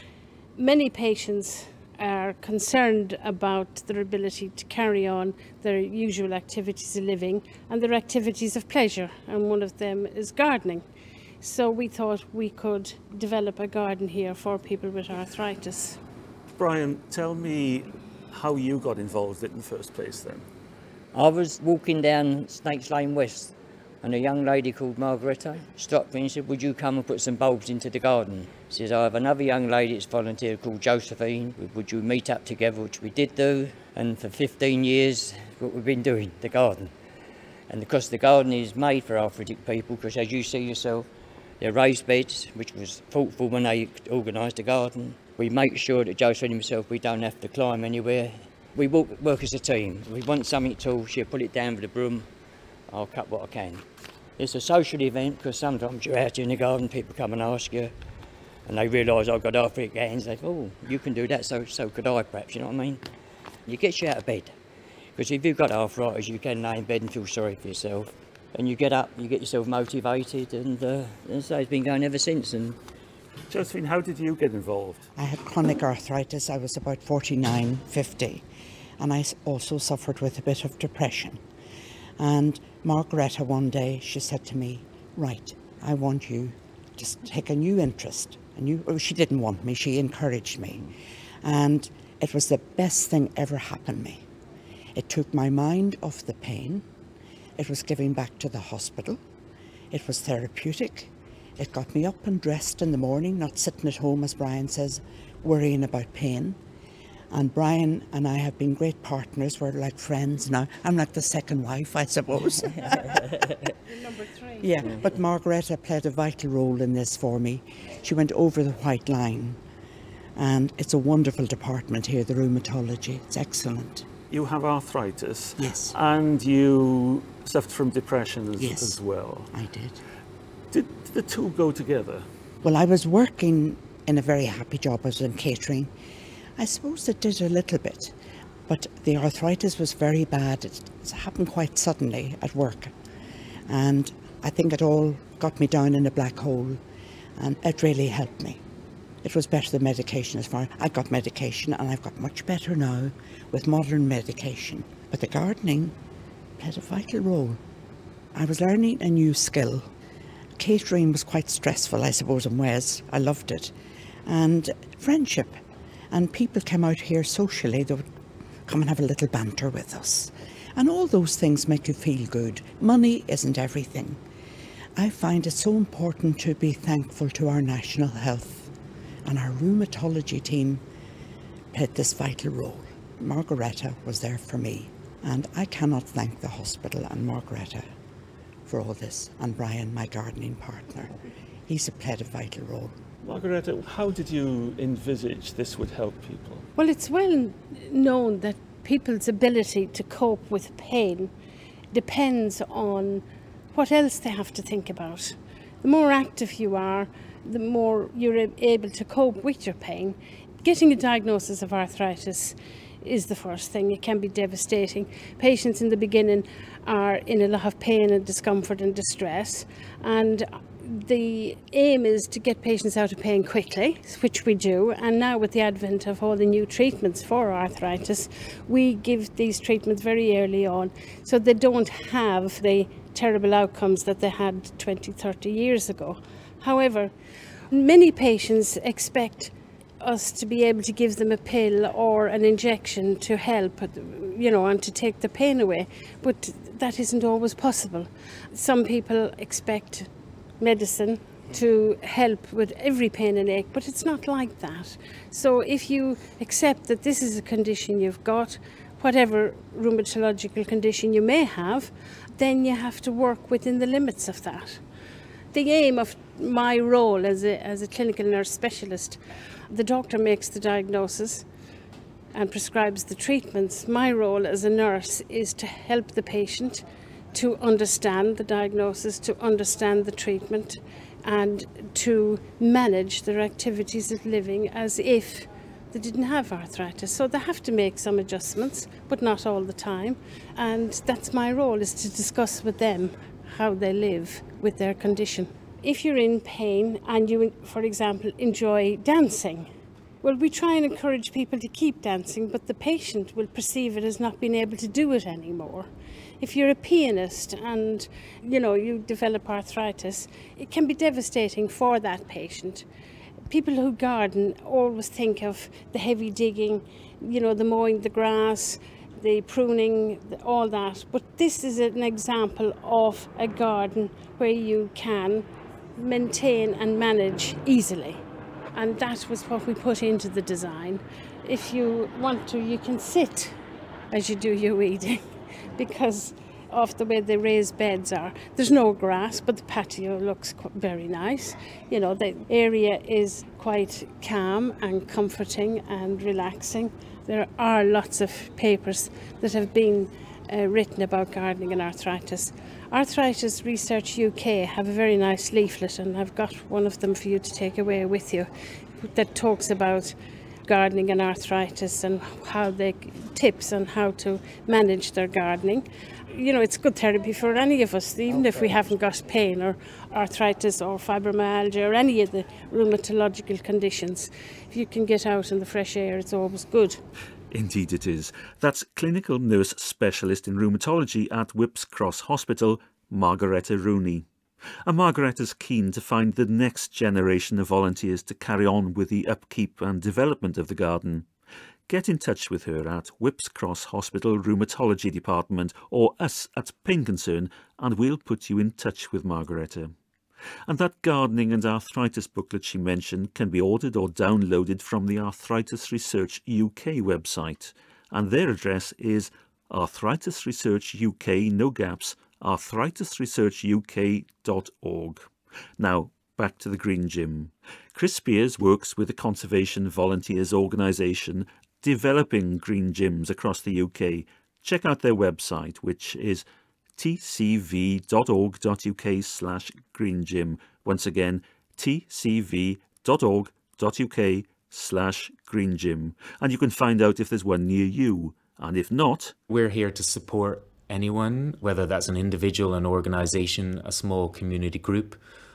Many patients are concerned about their ability to carry on their usual activities of living and their activities of pleasure, and one of them is gardening. So we thought we could develop a garden here for people with arthritis. Brian, tell me how you got involved in the first place then. I was walking down Snakes Lane West and a young lady called Margaretta stopped me and said, would you come and put some bulbs into the garden? She says, I have another young lady that's volunteered called Josephine. Would you meet up together? Which we did do. And for 15 years, what we've been doing, the garden. And of course, the garden is made for arthritic people because as you see yourself, they're raised beds, which was thoughtful when they organised the garden. We make sure that Josephine himself, we don't have to climb anywhere. We work, work as a team. If we want something tall, she'll put it down with a broom I'll cut what I can. It's a social event because sometimes you're out in the garden, people come and ask you, and they realise I've got arthritic hands. They go, oh, you can do that, so so could I, perhaps. You know what I mean? It gets you out of bed because if you've got arthritis, you can lay in bed and feel sorry for yourself. And you get up, you get yourself motivated, and, uh, and so it's been going ever since. And Josephine, how did you get involved? I had chronic arthritis. I was about 49, 50, and I also suffered with a bit of depression. And Margaretta one day, she said to me, right, I want you to take a new interest. And you, oh, she didn't want me, she encouraged me. And it was the best thing ever happened me. It took my mind off the pain. It was giving back to the hospital. It was therapeutic. It got me up and dressed in the morning, not sitting at home, as Brian says, worrying about pain. And Brian and I have been great partners. We're like friends now. I'm like the second wife, I suppose. Number three. Yeah, but Margaretta played a vital role in this for me. She went over the white line. And it's a wonderful department here, the rheumatology. It's excellent. You have arthritis. Yes. And you suffered from depression as, yes, as well. I did. Did the two go together? Well, I was working in a very happy job. I was in catering I suppose it did a little bit, but the arthritis was very bad. It, happened quite suddenly at work, and I think it all got me down in a black hole, and it really helped me. it was better than medication as far I got medication and I've got much better now with modern medication. But the gardening played a vital role. I was learning a new skill. Catering was quite stressful, I suppose, in Wales. I loved it. And friendship. And people came out here socially. They would come and have a little banter with us. And all those things make you feel good. Money isn't everything. I find it so important to be thankful to our national health. And our rheumatology team played this vital role. Margaretta was there for me. And I cannot thank the hospital and Margaretta for all this, and Brian, my gardening partner. He's played a vital role. Margaretta, how did you envisage this would help people? Well, it's well known that people's ability to cope with pain depends on what else they have to think about. The more active you are, the more you're able to cope with your pain. Getting a diagnosis of arthritis is the first thing. It can be devastating. Patients in the beginning are in a lot of pain and discomfort and distress, and the aim is to get patients out of pain quickly, which we do. And now, with the advent of all the new treatments for arthritis, we give these treatments very early on so they don't have the terrible outcomes that they had 20, 30 years ago. However, many patients expect us to be able to give them a pill or an injection to help, you know, and to take the pain away. But that isn't always possible. Some people expect medicine to help with every pain and ache, but it's not like that. So if you accept that this is a condition you've got, whatever rheumatological condition you may have, then you have to work within the limits of that. The aim of my role as a, as a clinical nurse specialist the doctor makes the diagnosis and prescribes the treatments. My role as a nurse is to help the patient to understand the diagnosis, to understand the treatment, and to manage their activities of living as if they didn't have arthritis. So they have to make some adjustments, but not all the time. And that's my role is to discuss with them how they live with their condition if you're in pain and you, for example, enjoy dancing, well, we try and encourage people to keep dancing, but the patient will perceive it as not being able to do it anymore. If you're a pianist and you know you develop arthritis, it can be devastating for that patient. People who garden always think of the heavy digging, you know, the mowing the grass, the pruning, all that. But this is an example of a garden where you can maintain and manage easily. And that was what we put into the design. If you want to, you can sit as you do your weeding because of the way the raised beds are. There's no grass, but the patio looks very nice. You know, the area is quite calm and comforting and relaxing. There are lots of papers that have been uh, written about gardening and arthritis. Arthritis Research UK have a very nice leaflet, and I've got one of them for you to take away with you that talks about gardening and arthritis and how they tips on how to manage their gardening. You know, it's good therapy for any of us, even okay. if we haven't got pain or arthritis or fibromyalgia or any of the rheumatological conditions. If you can get out in the fresh air, it's always good. Indeed it is. That's clinical nurse specialist in rheumatology at Whipps Cross Hospital, Margaretta Rooney. And Margaretta's keen to find the next generation of volunteers to carry on with the upkeep and development of the garden. Get in touch with her at Whipps Cross Hospital Rheumatology Department or us at Pain Concern and we'll put you in touch with Margaretta. And that gardening and arthritis booklet she mentioned can be ordered or downloaded from the Arthritis Research UK website. And their address is Arthritis Research UK, no gaps, arthritisresearchuk.org. Now, back to the Green Gym. Chris Speirs works with the Conservation Volunteers organisation developing green gyms across the UK. Check out their website, which is tcv.org.uk slash greengym. Once again, tcv.org.uk slash greengym. And you can find out if there's one near you. And if not... We're here to support anyone, whether that's an individual, an organisation, a small community group,